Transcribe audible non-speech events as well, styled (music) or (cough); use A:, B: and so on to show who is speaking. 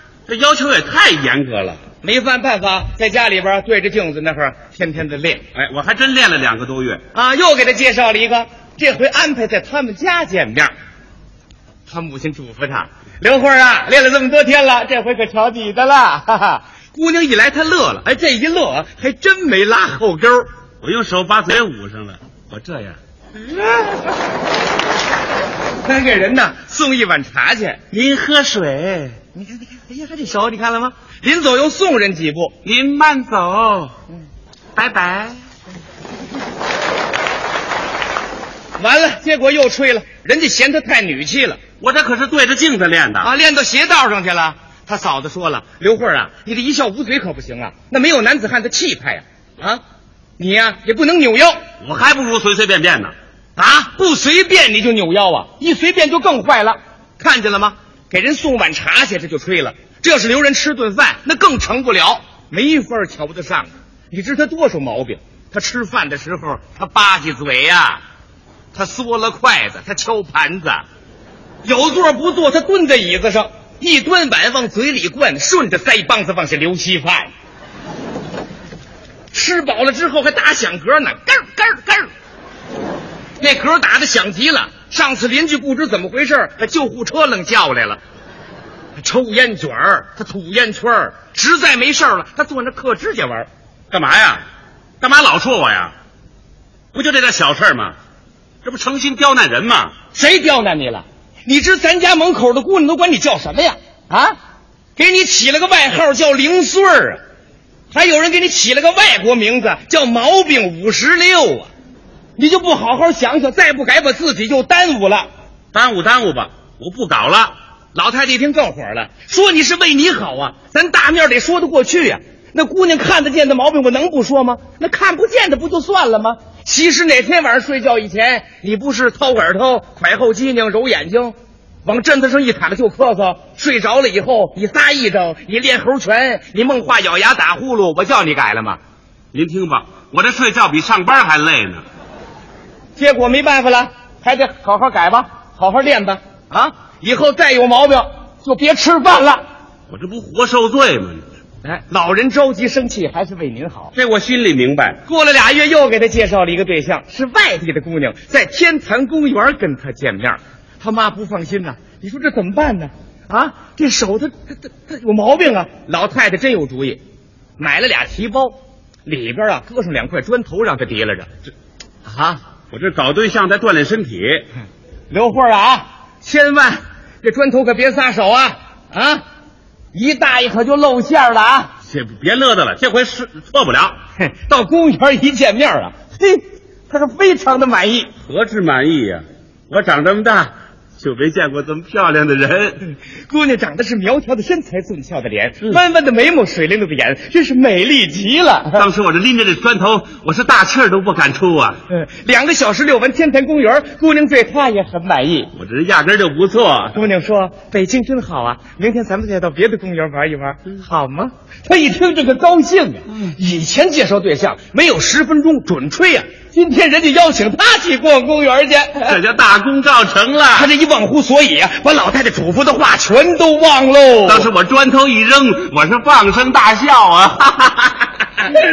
A: 这要求也太严格了。
B: 没办办法，在家里边对着镜子那会儿天天的练
A: 哎，我还真练了两个多月。
B: 啊。又给他介绍了一个，这回安排在他们家见面。他母亲嘱咐他：“刘慧儿啊，练了这么多天了，这回可瞧你的了。”哈哈，姑娘一来，他乐了。哎，这一乐啊还真没拉后跟儿。
A: 我用手把嘴捂上了，我这样。
B: 咱给人呐送一碗茶去，
A: 您喝水，
B: 你看，你看，哎呀，这手你看了吗？临走又送人几步，嗯
A: 您慢走，拜拜。
B: 完了，结果又吹了，人家嫌他太女气了
A: 我这可是对着镜子练的。
B: 啊，练到邪道上去了。他嫂子说了：“刘慧儿啊，你这一笑捂嘴可不行啊，那没有男子汉的气派呀、啊！你呀、也不能扭腰
A: 我还不如随随便便呢。
B: 啊，不随便你就扭腰啊，一随便就更坏了。看见了吗？给人送碗茶去，这就吹了。这要是留人吃顿饭，那更成不了，没法瞧得上。啊你知他多少毛病？他吃饭的时候，他吧唧嘴呀、他缩了筷子，他敲盘子，有座不坐，他蹲在椅子上，一端碗往嘴里灌，顺着腮帮子往下流稀饭。吃饱了之后还打响嗝呢，咯儿咯儿咯儿。那嗝打的响极了。上次邻居不知怎么回事儿，把救护车愣叫来了。他抽烟卷儿，他吐烟圈儿，实在没事儿了，他坐那嗑指甲玩儿。
A: 干嘛呀？干嘛老戳我呀？不就这点小事儿吗？这不成心刁难人吗？
B: 谁刁难你了？你知咱家门口的姑娘都管你叫什么呀？啊，给你起了个外号叫零碎儿啊，还有人给你起了个外国名字叫毛病五十六啊，你就不好好想想，再不改把自己就耽误了。
A: 耽误耽误吧，我不搞了。
B: 老太太一听更火了，说你是为你好啊，咱大面得说得过去呀、那姑娘看得见的毛病，我能不说吗？那看不见的不就算了吗？其实哪天晚上睡觉以前，你不是掏耳朵、拐后脊梁、揉眼睛，往枕头上一躺就咳嗽，睡着了以后你撒一张，你练猴拳，你梦话咬牙打呼噜，我叫你改了吗？
A: 您听吧，我这睡觉比上班还累呢。
B: 结果没办法了，还得好好改吧，好好练吧。啊，以后再有毛病就别吃饭了。
A: 我这不活受罪吗？你这
B: 哎，老人着急生气还是为您好。
A: 这我心里明白。
B: 过了俩月，又给他介绍了一个对象，是外地的姑娘，在天坛公园跟他见面。他妈不放心呐、你说这怎么办呢？啊，这手他他他他有毛病啊！老太太真有主意，买了俩提包，里边啊搁上两块砖头，让他提拉着。这啊，
A: 我这搞对象在锻炼身体，
B: 刘慧儿啊，千万这砖头可别撒手啊啊！一大爷可就露馅儿了啊！
A: 这别乐得了，这回是错不了。
B: 嘿 (laughs) 到公园一见面啊，嘿，他是非常的满意。
A: 何止满意呀、我长这么大就没见过这么漂亮的人。
B: 姑娘长得是苗条的身材，俊俏的脸，
A: 嗯
B: 弯弯的眉毛，水灵灵的眼，真是美丽极了。
A: (laughs) 当时我这拎着这砖头，我是大气儿都不敢出啊。
B: 嗯，两个小时遛完天坛公园，姑娘对他也很满意。
A: 我这人压根儿就
B: (laughs)
A: 不错。
B: 姑娘说：“北京真好啊，明天咱们再到别的公园玩一玩，
A: 嗯
B: 好吗？”他一听这个高兴啊！以前介绍对象没有十分钟准吹啊，今天人家邀请他去逛公园
A: (laughs)
B: 去。
A: 这叫大功告成
B: (laughs)
A: 了。
B: 他这一忘乎所以啊，把老太太嘱咐的话全都忘喽。
A: 当时我砖头一扔，我是放声大笑啊！
B: (laughs)